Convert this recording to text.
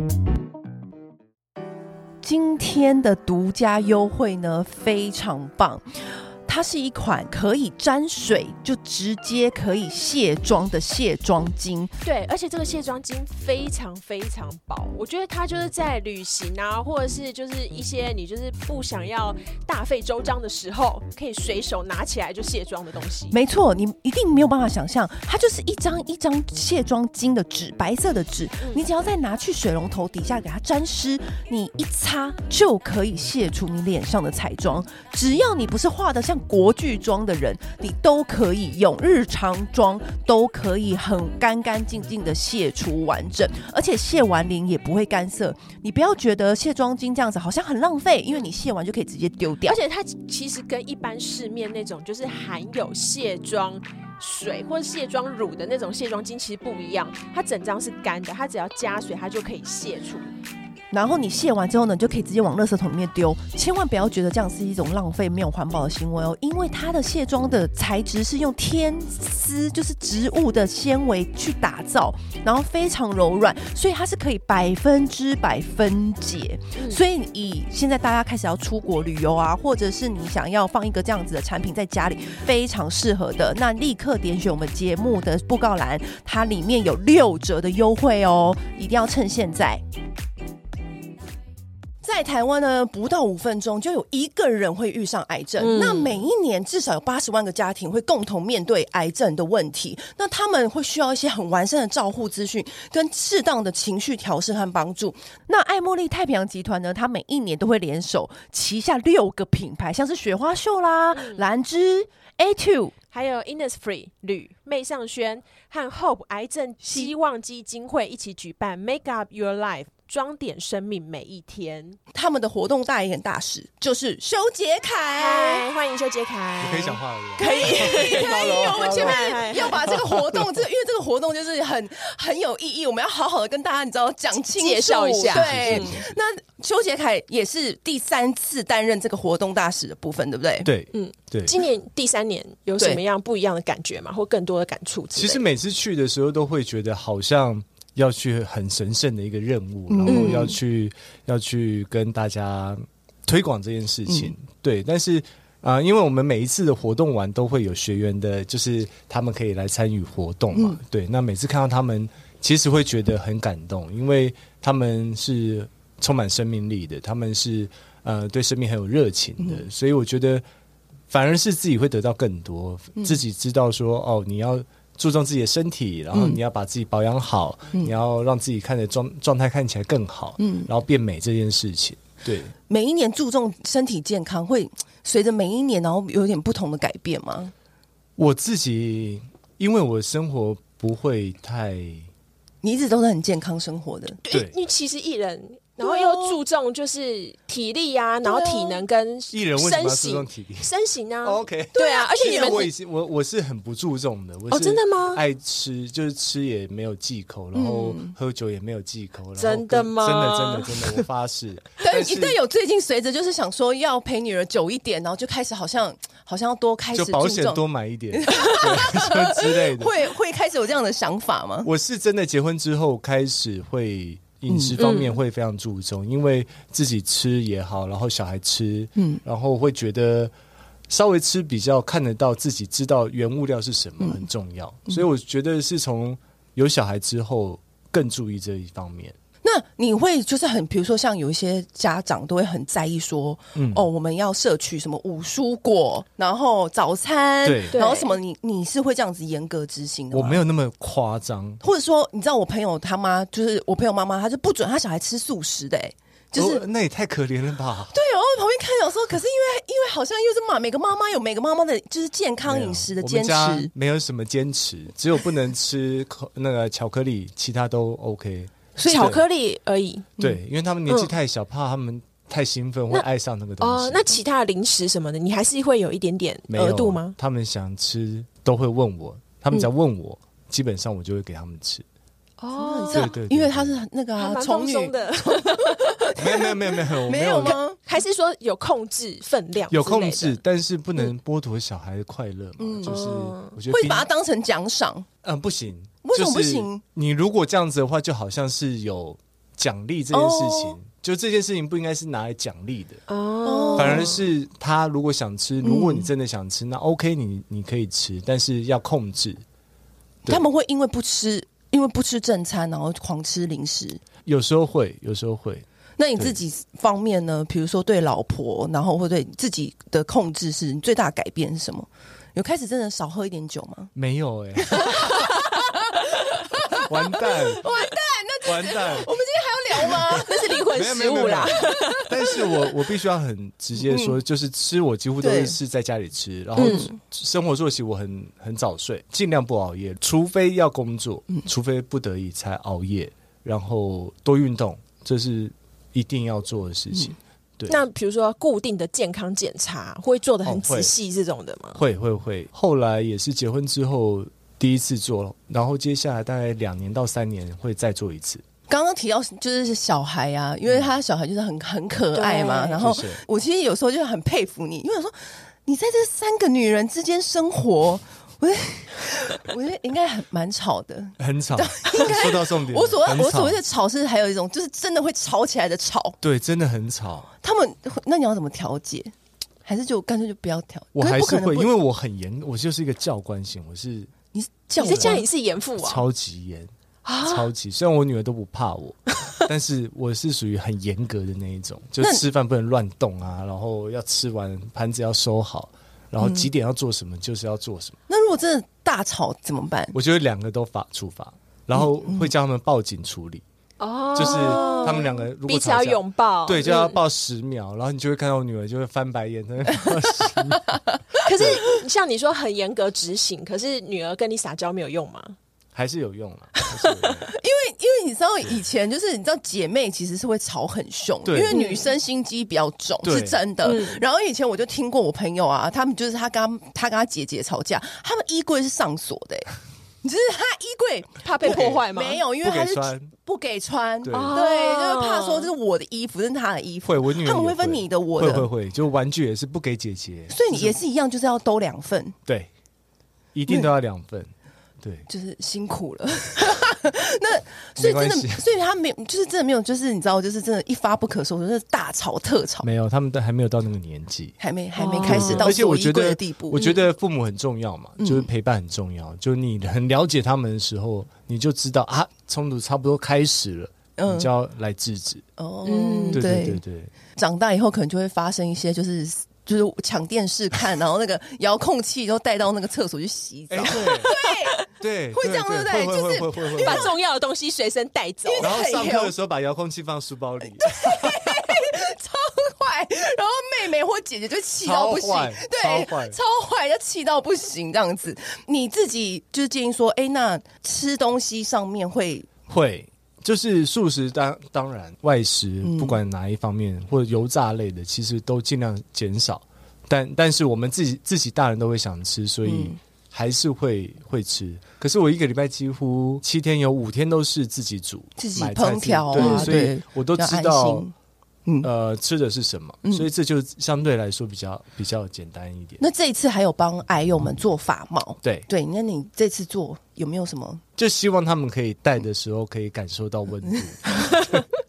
今天的独家优惠呢，非常棒。它是一款可以沾水就直接可以卸妆的卸妆巾，对，而且这个卸妆巾非常非常薄，我觉得它就是在旅行啊，或者是就是一些你就是不想要大费周章的时候，可以随手拿起来就卸妆的东西。没错，你一定没有办法想象，它就是一张一张卸妆巾的纸，白色的纸，你只要再拿去水龙头底下给它沾湿，你一擦就可以卸除你脸上的彩妆。只要你不是化的像国剧妆的人，你都可以用，日常妆都可以很干干净净的卸除完整，而且卸完脸也不会干涩。你不要觉得卸妆巾这样子好像很浪费，因为你卸完就可以直接丢掉而。且它其实跟一般市面那种就是含有卸妆水或者卸妆乳的那种卸妆巾其实不一样，它整张是干的，它只要加水它就可以卸除。然后你卸完之后呢，你就可以直接往垃圾桶里面丢。千万不要觉得这样是一种浪费、没有环保的行为哦，因为它的卸妆的材质是用天丝，就是植物的纤维去打造，然后非常柔软，所以它是可以百分之百分解。嗯所以以现在大家开始要出国旅游啊，或者是你想要放一个这样子的产品在家里，非常适合的。那立刻点选我们节目的布告栏，它里面有六折的优惠哦，一定要趁现在。在台湾呢，不到五分钟就有一个人会遇上癌症。嗯那每一年至少有八十万个家庭会共同面对癌症的问题。那他们会需要一些很完善的照护资讯，跟适当的情绪调试和帮助。那爱茉莉太平洋集团呢，它每一年都会联手旗下六个品牌，像是雪花秀啦、兰芝、A Two。还有 Innisfree 吕妹尚轩和 Hope 癌症希望基金会一起举办 Make Up Your Life 装点生命每一天。他们的活动代言大使就是修杰楷，嗨，欢迎修杰楷，可以讲话了耶。可以，可以，我们前面嗨要把这个活动，这因为这个活动就是很很有意义，我们要好好的跟大家你知道讲清楚，介绍一下对，那邱杰凯也是第三次担任这个活动大使的部分，对不对？对，嗯嗯，对。今年第三年有什么样不一样的感觉吗？或更多的感触之类其的？实每次去的时候都会觉得好像要去很神圣的一个任务，然后要去要去跟大家推广这件事情。对，但是。啊、因为我们每一次的活动完都会有学员的，就是他们可以来参与活动嘛。对，那每次看到他们，其实会觉得很感动，因为他们是充满生命力的，他们是呃对生命很有热情的，所以我觉得反而是自己会得到更多，嗯自己知道说哦，你要注重自己的身体，然嗯后你要把自己保养好，你要让自己看的状状态看起来更好，嗯，然后变美这件事情，对，每一年注重身体健康，会随着每一年然后有点不同的改变吗？我自己因为我生活不会太你一直都是很健康生活的，对因为其实艺人，然后对啊又注重就是体力啊，然后对啊体能跟艺人为什身么要注重形、体力？身形啊 OK 对啊，而且其你实我们以前我我是很不注重的，我哦是真的吗嗯爱吃就是吃也没有忌口，然后喝酒也没有忌口，然后真的跟吗真的真的真的，我 发誓。但是但有最近随着就是想说要陪女儿久一点，然后就开始好像好像要多开始就注保险重，多买 一点，对，就 之类的。会会开始有这样的想法吗？我是真的结婚之后开始会嗯饮食方面会非常注重，因为自己吃也好，然后小孩吃，嗯嗯，然后会觉得稍微吃比较看得到自己知道原物料是什嗯么很重要，所以我觉得是从有小孩之后更注意这一方面。那你会就是很，比如说像有一些家长都会很在意说，嗯哦，我们要摄取什么五蔬果，然后早餐，对然后什么你，你是会这样子严格执行的我吗？没有那么夸张，或者说，你知道我朋友他妈，就是我朋友妈妈，她就不准她小孩吃素食的、欸，就是。哦那也太可怜了吧。对，然后我旁边看想说，可是因为因为好像又是妈每个妈妈有每个妈妈的，就是健康饮食的没有坚持，我们家没有什么坚持，只有不能吃可那个巧克力，其他都 OK。巧克力而已对，因为他们年纪太小，怕他们太兴奋会爱上那个东西。哦。那其他的零食什么的，你还是会有一点点没有额度吗？？他们想吃都会问我，他们只要问我，基本上我就会给他们吃。哦这对对对因为它是那个还啊蛮虫放女，松的，没有没有没有没有，我没有吗？ 还是说有控制分量之类的？有控制，但是不能剥夺小孩的快乐嘛。嗯就是哦我觉得会冰把它当成奖赏，嗯不行，为什么就是不行你如果这样子的话，就好像是有奖励这件事情，哦就这件事情不应该是拿来奖励的。哦，反而是他如果想吃，嗯如果你真的想吃，那 OK，你你可以吃，但是要控制。对他们会因为不吃，因为不吃正餐，然后狂吃零食。有时候会，有时候会，那你自己方面呢？比如说对老婆，然后或对自己的控制是你最大的改变是什么？有开始真的少喝一点酒吗？没有哎、 完蛋，完蛋，完蛋，我们今天还要聊吗？那是灵魂没有没食有没有物啦 没。有但是我我必须要很直接说，就是吃我几乎嗯都对嗯是是在家里吃，然后生活作息我很很早睡，尽量不熬夜，除非要工作，嗯除非不得已才熬夜，然后多运动，这是一定要做的事情。嗯对那比如说固定的健康检查会做的很哦会仔细这种的吗？会会会，后来也是结婚之后第一次做，然后接下来大概两年到三年会再做一 次。 刚刚提到就是小孩啊，因为他小孩就是很很可爱嘛，对然后谢谢我其实有时候就很佩服你，因为我说你在这三个女人之间生活，我觉得我觉得应该很蛮吵的。很吵，说到重点了，我所谓很我所吵谓的吵是还有一种就是真的会吵起来的吵，对，真的很吵。他们那你要怎么调解？还是就干脆就不要调？我还可是不可会，能不因为我很严，我就是一个教官型，我是你是叫你在我啊家里是严父啊？超级严，超级。虽然我女儿都不怕我，但是我是属于很严格的那一种，就那你吃饭不能乱动啊，然后要吃完盘子要收好，然后嗯几点要做什么就是要做什么。那如果真的大吵怎么办？我觉得两个都罚处罚，然后嗯会叫他们报警处理，哦就是他们两个如彼果此吵要架，拥抱。嗯对，就要抱十秒，然后你就会看到我女儿就会翻白眼，在 那边抱10秒可是像你说很严格执行，可是女儿跟你撒娇没有用吗？还是有用了，还是有用。因为因为你知道以前就是你知道姐妹其实是会吵很凶，因对为女生心机比较重对是真的。嗯然后以前我就听过我朋友啊，他们就是他跟他他跟他姐姐吵架，他们衣柜是上锁的、 欸，就是他衣柜怕被破坏吗？没，有，因为不给他是穿不给穿，对，对就是哦怕说这是我的衣服，这是他的衣服，会，我女儿他们也会分你的 我会的，会会，就玩具也是不给姐姐，所以你也是一样，就是要兜两份。对，一定都要两份，对。就是辛苦 了。那所以真没关的系，所以他没有，就是真的没有，就是你知道，就是真的，一发不可收拾，就是大吵特吵，没有，他们都还没有到那个年纪，还没还没开始对到而且做我衣觉柜得的地步。嗯我觉得父母很重要嘛，就是陪伴很重要。就你很了解他们的时候，你就知道啊，冲突差不多开始了，嗯你就要来制止。哦，嗯对对对对，对，长大以后可能就会发生一些就是。就是抢电视看，然后那个遥控器都带到那个厕所去洗澡，哎对 对，会这样对不对对？会就是会会会会把重要的东西随身带 走。然后上课的时候把遥控器放书包里，超 坏。然后妹妹或姐姐就气到不行超坏，对，超坏超坏，就气到不行这样子。你自己就是建议说，哎，那吃东西上面会会。就是素食当当然外食，嗯不管哪一方面、或者油炸类的，其实都尽量减少。但但是我们自己自己大人都会想吃，所以嗯还是会、会吃。可是我一个礼拜几乎七天有五天都是自己煮，自己买菜烹调啊对，所以对我都比较知安道心嗯呃吃的是什么，所以这就相对来说比较比较简单一点。那这一次还有帮癌友们做法帽，对，对，那你这次做有没有什么？就希望他们可以戴的时候可以感受到温度。